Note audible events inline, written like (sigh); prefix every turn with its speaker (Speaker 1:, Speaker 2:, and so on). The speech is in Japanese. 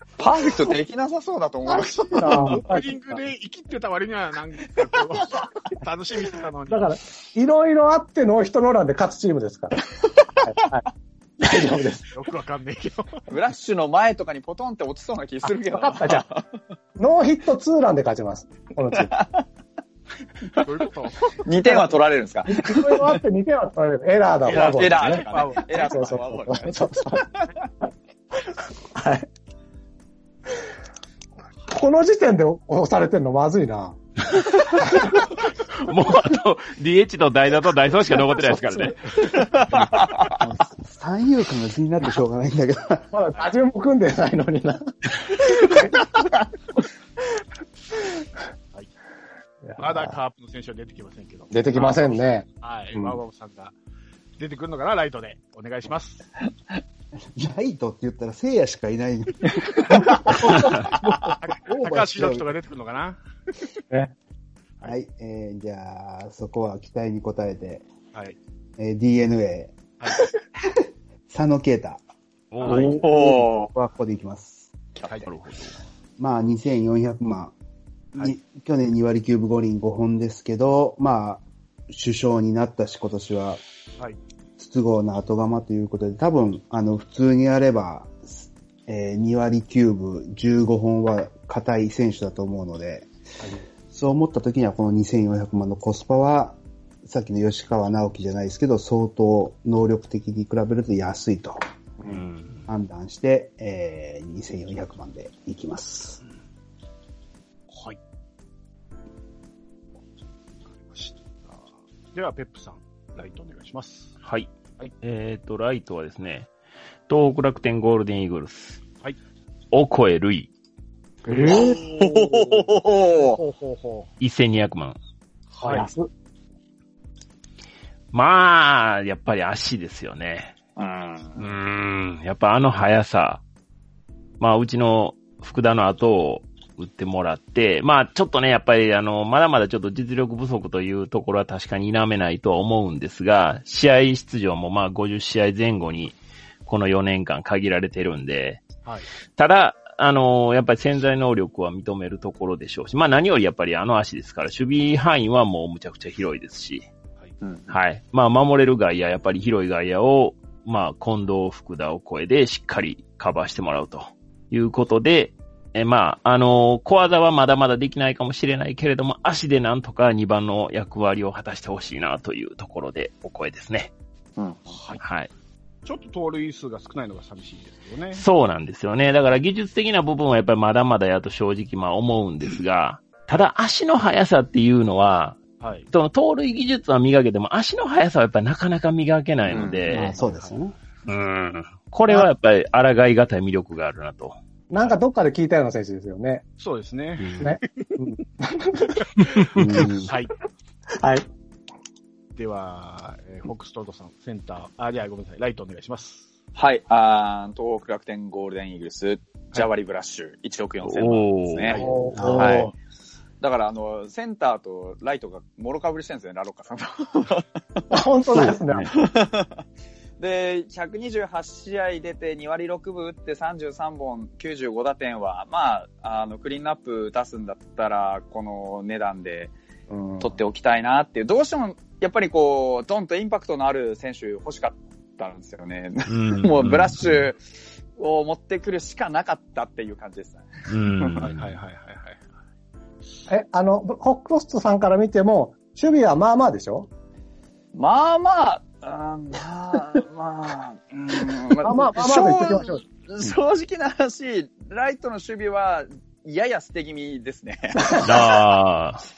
Speaker 1: パーフェクトできなさそうだと思います。
Speaker 2: オープニングで生きってた割には、なんかこう、楽しみしてたのに。
Speaker 3: だから、いろいろあってノーヒットノーランで勝つチームですから。はいはい大丈夫です。
Speaker 2: よくわかんないけど。
Speaker 1: ブラッシュの前とかにポトンって落ちそうな気す (laughs) るけど
Speaker 3: 分かった、じゃあ。ノーヒットツーランで勝ちます。このチーム。
Speaker 2: どういうこと
Speaker 1: 2点は取られるんですか
Speaker 3: いろいろあって2点は取られる。エラーだ、
Speaker 1: エラ
Speaker 3: フォ
Speaker 1: ー、エ
Speaker 3: アボ
Speaker 1: ラ
Speaker 3: ール
Speaker 1: ー
Speaker 3: ね
Speaker 1: とかね。エラーと
Speaker 3: そう
Speaker 1: か
Speaker 3: そ
Speaker 1: フォアボー
Speaker 3: う
Speaker 1: ルとかね
Speaker 3: そう。はい。この時点で押されてんのまずいな。
Speaker 4: もうあと DH と代打とダイソーしか残ってないですからね。
Speaker 5: 三遊間が気になってしょうがないんだけど。
Speaker 3: まだ打順も組んでないのにな。
Speaker 2: まだカープの選手は出てきませんけど。
Speaker 3: 出てきませんね。
Speaker 2: はい。
Speaker 3: うん
Speaker 2: ワーワーさんが出てくるのかな、ライトで。お願いします。
Speaker 5: ライトって言ったら、聖夜しかいない。オーバ
Speaker 2: 高
Speaker 5: ー
Speaker 2: 橋
Speaker 5: しちゃう
Speaker 2: 宏とか出てくるのかな
Speaker 5: はい、えー、じゃあ、そこは期待に応えて、
Speaker 2: はい。
Speaker 5: えー、DNA、
Speaker 2: はい。
Speaker 5: 佐野啓太。
Speaker 4: お
Speaker 2: は
Speaker 4: ー
Speaker 2: い
Speaker 1: おー
Speaker 5: ここはここでいきます。
Speaker 2: はい
Speaker 4: なるほど。
Speaker 5: まあ、2400万。に
Speaker 2: はい
Speaker 5: 去年2割9分5厘5本ですけど、まあ、首相になったし、今年は
Speaker 2: はい。
Speaker 5: 筒合の後釜ということで、多分、あの、普通にやれば、えー2割9分15本は硬い選手だと思うので、そう思った時にはこの2400万のコスパは、さっきの吉川直樹じゃないですけど、相当能力的に比べると安いと
Speaker 4: うん。
Speaker 5: 判断して、えー2400万でいきます。
Speaker 2: はい。わかりましたでは、ペップさん、ライトお願いします。
Speaker 4: はい
Speaker 2: はい。
Speaker 4: えっと、ライトはですね、東北楽天ゴールデンイーグルス。
Speaker 2: はい。
Speaker 4: オコエルイ、
Speaker 3: えぇ、
Speaker 1: おー
Speaker 2: ほうほうほ
Speaker 4: 1200万。
Speaker 2: う。はい。
Speaker 3: 安っ
Speaker 4: まあ、やっぱり足ですよね。
Speaker 1: うん
Speaker 4: うーん、やっぱあの速さ。まあ、うちの福田の後を打ってもらって、まあ、ちょっとね、やっぱりあの、まだまだちょっと実力不足というところは確かに否めないとは思うんですが、試合出場もまあ50試合前後に、この4年間限られてるんで、
Speaker 2: はい。
Speaker 4: ただ、あのやっぱり潜在能力は認めるところでしょうし、まあ何よりやっぱりあの足ですから、守備範囲はもうむちゃくちゃ広いですし、
Speaker 1: うん
Speaker 4: はい。まあ、守れる外野、やっぱり広い外野を、まあ、近藤、福田を超えでしっかりカバーしてもらうということで、え、まあ、あの小技はまだまだできないかもしれないけれども、足でなんとか2番の役割を果たしてほしいなというところでお声ですね。
Speaker 1: うん
Speaker 2: はい。
Speaker 4: はい。
Speaker 2: ちょっと盗塁数が少ないのが寂しいですよね。
Speaker 4: そうなんですよね。だから技術的な部分はやっぱりまだまだやと正直まあ思うんですが、ただ足の速さっていうのは、
Speaker 2: はい。
Speaker 4: その盗塁技術は磨けても足の速さはやっぱりなかなか磨けないので、
Speaker 1: (laughs)
Speaker 5: まあ、そうですよね。
Speaker 4: うんこれはやっぱり抗いがたい魅力があるなと。
Speaker 3: なんかどっかで聞いたような選手ですよね。
Speaker 2: そうですね。
Speaker 3: ね
Speaker 5: うん
Speaker 2: はい。
Speaker 3: はい。
Speaker 2: では、えーフォックストロートさん、センター、あ、いや、ごめんなさい、ライトお願いします。
Speaker 1: はい、あー東北楽天ゴールデンイーグルス、ジャワリブラッシュ、1億4000万ですね。
Speaker 2: おー
Speaker 3: おー
Speaker 1: はい。だから、あの、センターとライトがもろかぶりしてるんですよね、ラロッカさんと。
Speaker 3: 本当ですね。
Speaker 1: で、128試合出て2割6分打って33本95打点は、まあ、あの、クリーンナップ出すんだったら、この値段で取っておきたいなっていう、どうしても、やっぱりこう、ドンとインパクトのある選手欲しかったんですよね。
Speaker 4: うん
Speaker 1: もうブラッシュを持ってくるしかなかったっていう感じですね。
Speaker 4: うん
Speaker 2: はいはいはいはいはい。
Speaker 3: え、あの、ホックロストさんから見ても、守備はまあまあでしょ
Speaker 1: まあまあ、あーまあ、まあ、うんま
Speaker 3: まあまあまあまあで言っときましょう。
Speaker 1: 正直な話、ライトの守備は、やや捨て気味です
Speaker 3: (laughs)
Speaker 1: ね。
Speaker 4: ああ。